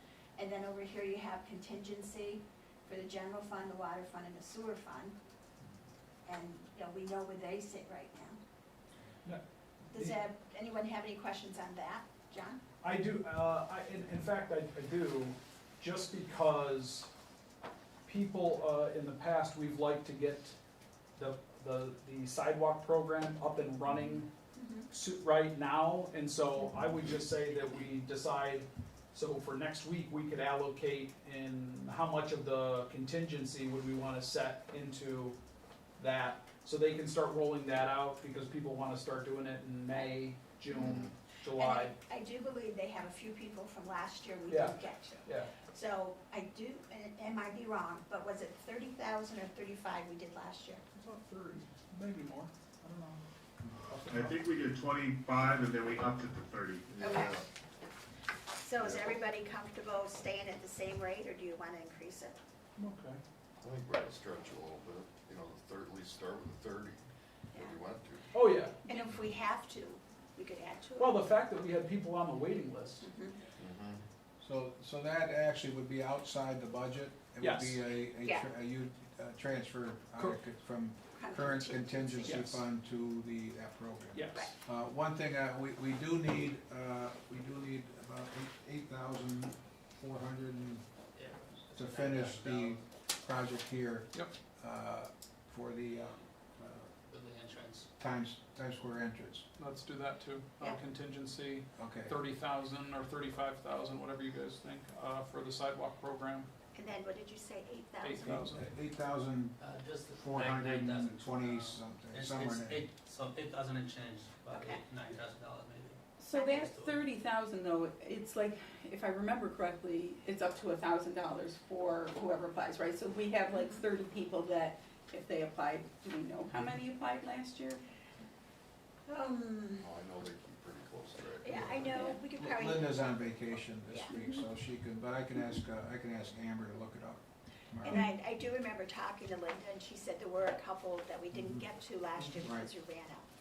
And then over here, you have contingency for the general fund, the water fund, and the sewer fund. And, you know, we know where they sit right now. Yeah. Does that- anyone have any questions on that, John? I do, uh, I, in, in fact, I, I do, just because people, uh, in the past, we've liked to get the, the, the sidewalk program up and running su- right now, and so I would just say that we decide, so for next week, we could allocate in how much of the contingency would we wanna set into that, so they can start rolling that out, because people wanna start doing it in May, June, July, And I I do believe they have a few people from last year we Yeah. didn't get to. yeah. So I do, and and I might be wrong, but was it thirty thousand or thirty-five we did last year? About thirty, maybe more, I I don't know. think we did twenty-five and then we upped it to thirty. Okay. So is Yeah. everybody comfortable staying at the same rate, or do you wanna increase it? Okay. I think we're gonna stretch a little bit, you know, the third, at least start with the thirty, if we want to. Oh, yeah, And if we have to, we could add to it. well, the fact that we had people on the waiting list, Mhm. So, so that actually would be outside the budget? Yes. It would be a, a, Yeah. tr- a u- uh transfer uh, Cor- from current contingency Yes. fund to the, that program? yes. Right. Uh, one thing, uh, we, we do need, uh, we do need about eight thousand four hundred to finish the project here. Yep. Uh, for the, uh, uh, for the entrance. Times, Times Square entrance, Let's do that too, Uh, Yeah. contingency, okay. thirty thousand or thirty-five thousand, whatever you guys think, uh, for the sidewalk program, And then, what did you say, eight eight thousand? thousand. Eight thousand Uh, just the four nine- hundred nine thousand. and twenty Uh, something, It's, somewhere it's in there. eight, so eight thousand and change, about Okay. eight, nine thousand dollars maybe. So that thirty thousand though, it's like, if I remember correctly, it's up to a thousand dollars for whoever applies, right? So we have like thirty people that, if they applied, do we know how many applied last year? Um, Oh, I know they keep pretty close track. yeah, I know, we could probably. Linda's on vacation this Yeah. week, so she can, but I can ask, uh, I can ask Amber to look it up tomorrow. And I, I do remember talking to Linda, and she said there were a couple that we didn't get to last year because we ran out.